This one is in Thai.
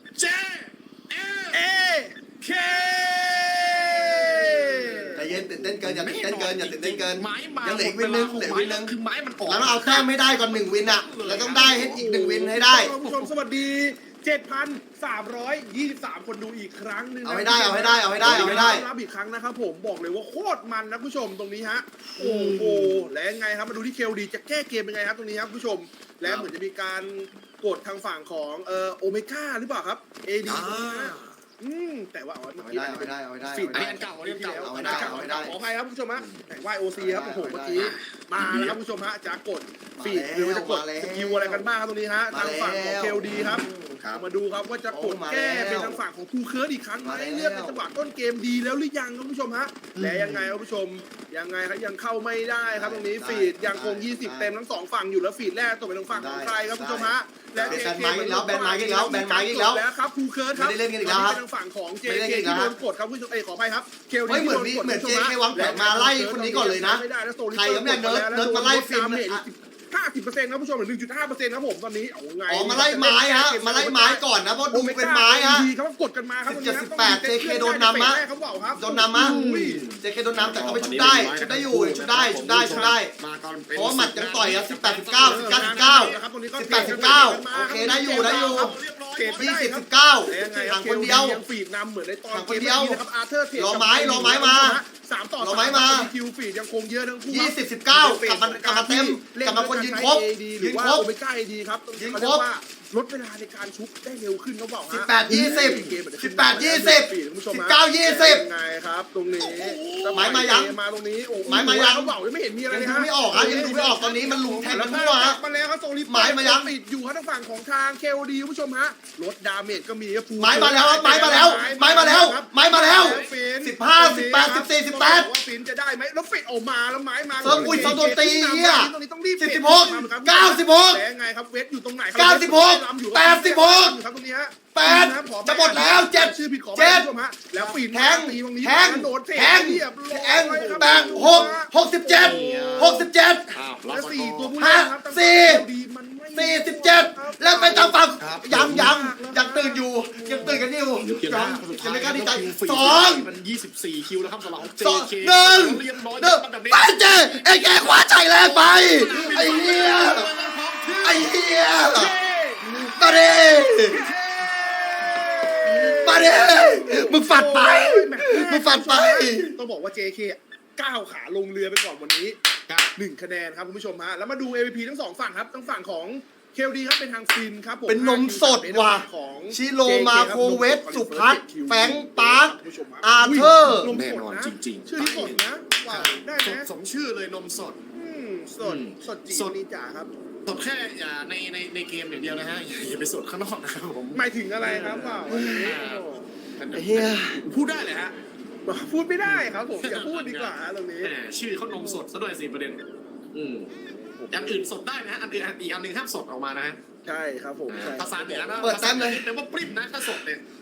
เจเอเอเคใจเย็นตื่นเต้นเกินอย่าตื่นเต้นเกินอย่าตื่นเต้นเกินไม้มายังเหลืออีกวินนึงเหลืออีกวินนึงคือไม้มันออกแล้วเราเอาแต้มไม่ได้ก่อนหนึ่งวินอะเราต้องได้ให้อีกหนึ่งวินให้ได้ คุณผู้ชมสวัสดี 7,323 คนดูอีกครั้งหนึงนะเอาให้ได้เอาให้ได้เอาให้ได้เอาให้ได้รับอีกครั้งนะครับผมบอกเลยว่าโคตรมันนะคุณผู้ชมตรงนี้ฮะ โอ้โหและยังไงครับมาดูที่เคลดีจะแก้เกมยังไงครับตรงนี้ครับคุณผู้ชม และเหมือนจะมีการกดทางฝั่งของเอ่อโอเมก้าหรือเปล่าครับเอดีอ่าอืมแต่ว่าเอาเอาให้ได้เอาให้ได้เอาให้ได้ฟีดเอาให้อันได้เก่าอันเก่าเอาให้ได้เอาให้ได้ขออภัยครับคุณผู้ชมฮะแต่ว่าโอซีครับโอ้โหเอาให้ได้เมื่อกี้มาแล้วครับคุณผู้ชมฮะจะกดฟีดมาแล้วหรือว่าจะกดมาแล้วสกิลอะไรกันบ้างครับตรงนี้ฮะทางฝั่งของเคลดีครับครับ มาดูครับว่าจะกดโอ้มาแก้แล้วเป็นทางฝั่งของคูเคิร์ดอีกครั้งไหมมาแล้วเลือกในจังหวะต้นเกมดีแล้วหรือยังครับคุณผู้ชมฮะและยังไงครับคุณผู้ชมยังไงครับยังเข้าไม่ได้ครับตรงนี้ได้ฟีดยังคงได้20 เต็มทั้งสองฝั่งอยู่แล้วฟีดแรกตกเป็นทางฝั่งของได้ใครครับคุณผู้ชมฮะและได้ JK แบนไม้อีกแล้วแบนไม้อีกแล้วแบนไม้อีกแล้วแล้วครับคูเคิร์ดครับไม่ได้เล่นกันอีกแล้วครับเป็นทางฝั่งของไม่ได้ JK เล่นกันอีกที่แล้วโดนกดครับคุณผู้ชมเอ้ยขออภัยครับเคลเฮ้ยเหมือนมีเหมือน JK วางแผนมาไล่คนนี้ก่อนเลยนะไม่ได้แล้วโซลิใครก็ไม่ได้เนิร์ดเนิร์ดมาไล่ฟิล์ม เนี่ยห้าสิบเปอร์เซ็นต์ครับผู้ชมหรือหนึ่งจุดห้าเปอร์เซ็นต์ครับผมตอนนี้เอาไงอ๋อมาไล่ไม้ฮะมาไล่ไม้ก่อนนะเพราะดูเป็นไม้ฮะดีครับกดกันมาครับ17 18 JK โดนนำมะเขาบอกครับโดนนำมะอุ้ยเจเคโดนน้ำแต่เขาไปชุดได้ชุดได้อยู่ชุดได้ชุดได้ชุดได้มาก่อนป็นเพราะว่าหมัดยังต่อยอะ18 19 19 19ครับตรงนี้ก็18 19โอเคได้อยู่ได้อยู่ เกตไม่ได้20ครับ19ห่างคนเดียวยังฟีดนำเหมือนในตอนห่างคนเดียวกมมื่อกี้นะครับอาร์เธอร์เทรอไม้รอไม้มาสามต่อรอไม้มา คิวฟีดยังคงเยอะทั้งคู่ยี่สิบสิบเก้ากลับมากลับมาเต็มกลับมาคนยืนครบหรืยือนว่าครบ โอเมก้าเอดีครับยืนเขาครเรียบกว่า ลดเวลาในการชุบได้เร็วขึ้นเขาบอกฮะ18 20เกมเหมือนจะ18 20คุณผู้ชมฮะ19 20ยังไงครับ ตรงนี้ไม้มายังมาตรงนี้โอ้โหไม้มายัง เขาบอกยังไม่เห็นมีอะไรยังเลยดูฮะ ไม่ออกฮะยังดูไม่ออกตอนนี้มันลุมแทงกันทั่วฮะ มาแล้วครับโซลิปไม้มายังปิดอยู่ครับทางฝั่งของทางเคลดีคุณผู้ชมฮะลดดาเมจก็มีครับปูไม้มาแล้วครับไม้มาแล้วไม้มาแล้วไม้มาแล้วฟินสิบห้าสิบแปดสิบสี่สิบแปดว่าฟินจะได้ไหมแล้วฟินออกมาแล้วไม้มาเซิร์ฟอุ้ยเซิร์ฟโดนตีเหี้ยตรงนี้ต้องรีบสิบปิดสิบหกครับเก้าสิบหกแล้วยังไงครับเวทอยู่ตรงไหนครัเก้าสิบหกลำอยู่แปดสิบหกครับตรงนี้ฮะแปดครับขอจะหมดแล้วเจ็ดชื่อผิดขอเจ็ดคุณผู้ชมฮะแล้วฟินแทงตีตรงนี้แทงโดนเตะแทงเรียบร้อยแทงครับแปดหกหกสิบเจ็ดหกสิบเจ็ดอ้าวและรับสี่ตัวผู้ห้าเล่นครับตั้งแต่สี่ดีมันไม่สี่สิบเจ็ดแล้วไปตามฝั่งครับยังยังยังตื่นอยู่ยังตื่นกันอยู่เดี๋ยวยันะงสุดยังท้ายไม่กล้าดีใจคิวฟรีสองมัน24คิวแล้วครับสำหรับสอง JK หนึ่งเรียบร้อยหนึ่งแบบนี้ไปเจไอ้แกคว้าใจแรกไปไอ้เหี้ยไอ้เหี้ย มาดิมาดิมึงฝัดไป มึงฝัดไป ต้องบอกว่า JK ก้าวขาลงเรือไปก่อนวันนี้ครับหนึ่งคะแนนครับคุณผู้ชมฮะ แล้วมาดู MVP ทั้งสองฝั่งครับ ทั้งฝั่งของเคลดีครับเป็นทางฟินครับผมเป็นนมสดว่ะของชิโร JK มาโคเวสครับสุพัฒน์คิวแฟรงค์ปาร์คคุณผู้ชมฮะอาเธอร์นมแน่สดนอนนะจริงๆชื่อที่สดนะว้าวได้ไหมสมชื่อเลยนมสดอืมสดอืมสดจีสดนี่จ๋าครับ สดแค่อย่าในในในเกมอย่างเดียวนะฮะอย่าอย่าไปสดข้างนอกนะครับผมหมายถึงอะไรครับว้าวไอ้เหี้ยพูดได้เลยฮะพูดไม่ได้ครับผมอย่าพูดดีกว่าตรงนี้ แหมชื่อเขานมสดซะด้วยสิประเด็น อืมอย่างอื่นสดได้นะฮะอันอื่นอีกอันหนึ่งห้ามสดออกมานะฮะใช่ครับผมใช่ภาษาเหนือนะเปิดแต้มเลย ภาษาหนือแปลว่าปริ้มนะถ้าสดเนี่ย